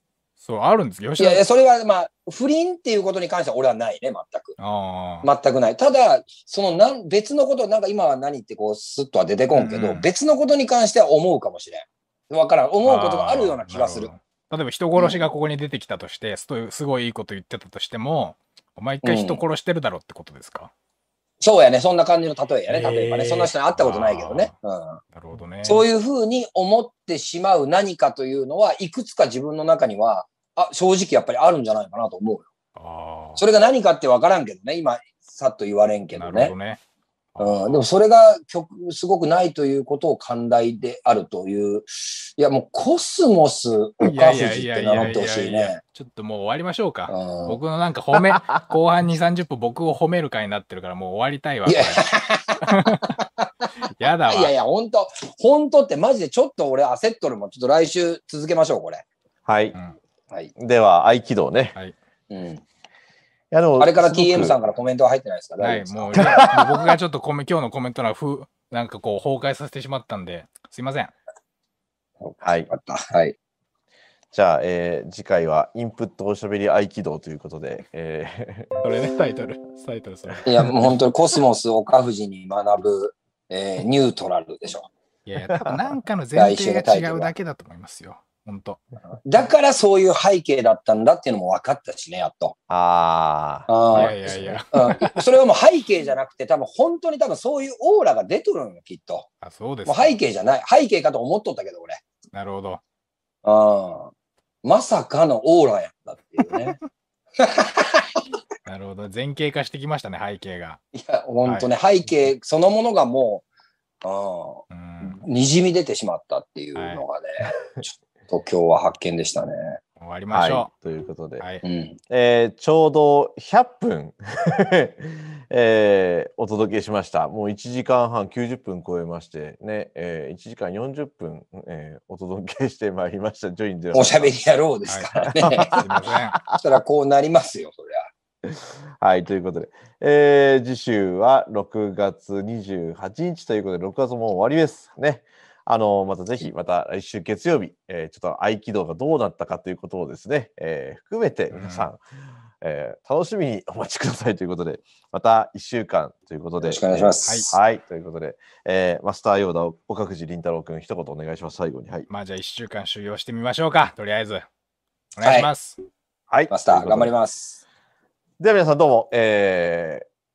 そう、あるんですよ。いや、いやそれはまあ、不倫っていうことに関しては俺はないね、全く。全くない。ただ、そのなん別のこと、なんか今は何ってこう、スッとは出てこんけど、うん別のことに関しては思うかもしれん。わからん。思うことがあるような気がする例えば人殺しがここに出てきたとして、すとすごいいいこと言ってたとしても、お前一回人殺してるだろってことですか、そうやね。そんな感じの例えやね。例えばね。そんな人に会ったことないけどね。うん。なるほどね。そういう。ふうに思ってしまう何かというのは、いくつか自分の中には、あ、正直やっぱりあるんじゃないかなと思うよ。ああ、それが何かってわからんけどね。今、さっと言われんけどねなるほど。ね。うん、でもそれが曲、すごくないということを寛大であるという。いや、もうコスモス岡藤って名乗ってほしいね。ちょっともう終わりましょうか。うん僕のなんか褒め、後半2、30分僕を褒める回になってるからもう終わりたいわ。いや やだわ。いやいや、本当本当ってマジでちょっと俺焦っとるもん。ちょっと来週続けましょう、これ。はい。うんはい。では、合気道ね。うん。いやでもあれから TM さんからコメントは入ってないですか？はい、もう、ね僕がちょっとコメ 今日のコメント欄ふなんかこう崩壊させてしまったんで、すいません。はい。はい。じゃあ、えー次回はインプットおしゃべり合気道ということで、えそれね、タイトル。タイトルそれ。いや、もう本当にコスモス岡藤に学ぶ、えーニュートラルでしょ。いやいや、多分なんかの前提が違うだけだと思いますよ。本当。だからそういう背景だったんだっていうのも分かったしね、やっと。ー、ああ、あいやいやいや。うん、それはもう背景じゃなくて、多分本当に多分そういうオーラが出とるんよ、きっと。あ、そうですもうか。背景じゃない。背景かと思っとったけど、俺。なるほど。うん。まさかのオーラやったっていうね。なるほど。前景化してきましたね、背景が。いや、本当ね、背景そのものがもう、うんうん、にじみ出てしまったっていうのがね、ちょっと今日は発見でしたね。終わりましょい、ということで、う。はい。うん。えーちょうど100分、えーお届けしました。もう1時間半90分超えまして、ね、えー1時間40分、えーお届けしてまいりました。ジョインゼロ。おしゃべり野郎ですからね。すいません。そしたらこうなりますよ、そりゃ。はい、ということで、えー次週は6月28日ということで、6月もう終わりです。ね。あの、またぜひ、また来週月曜日、えーちょっと合気道がどうなったかということをですね、えー含めて皆さん、えー楽しみにお待ちくださいということで、また1週間ということで。よろしくお願いします。はい、ということで、えーマスターヨーダ、岡藤凛太郎君、一言お願いします、最後に。はい。まあじゃあ1週間修行してみましょうか。とりあえず。お願いします。はい、マスター、頑張りす。ます。では皆さんどうも、えー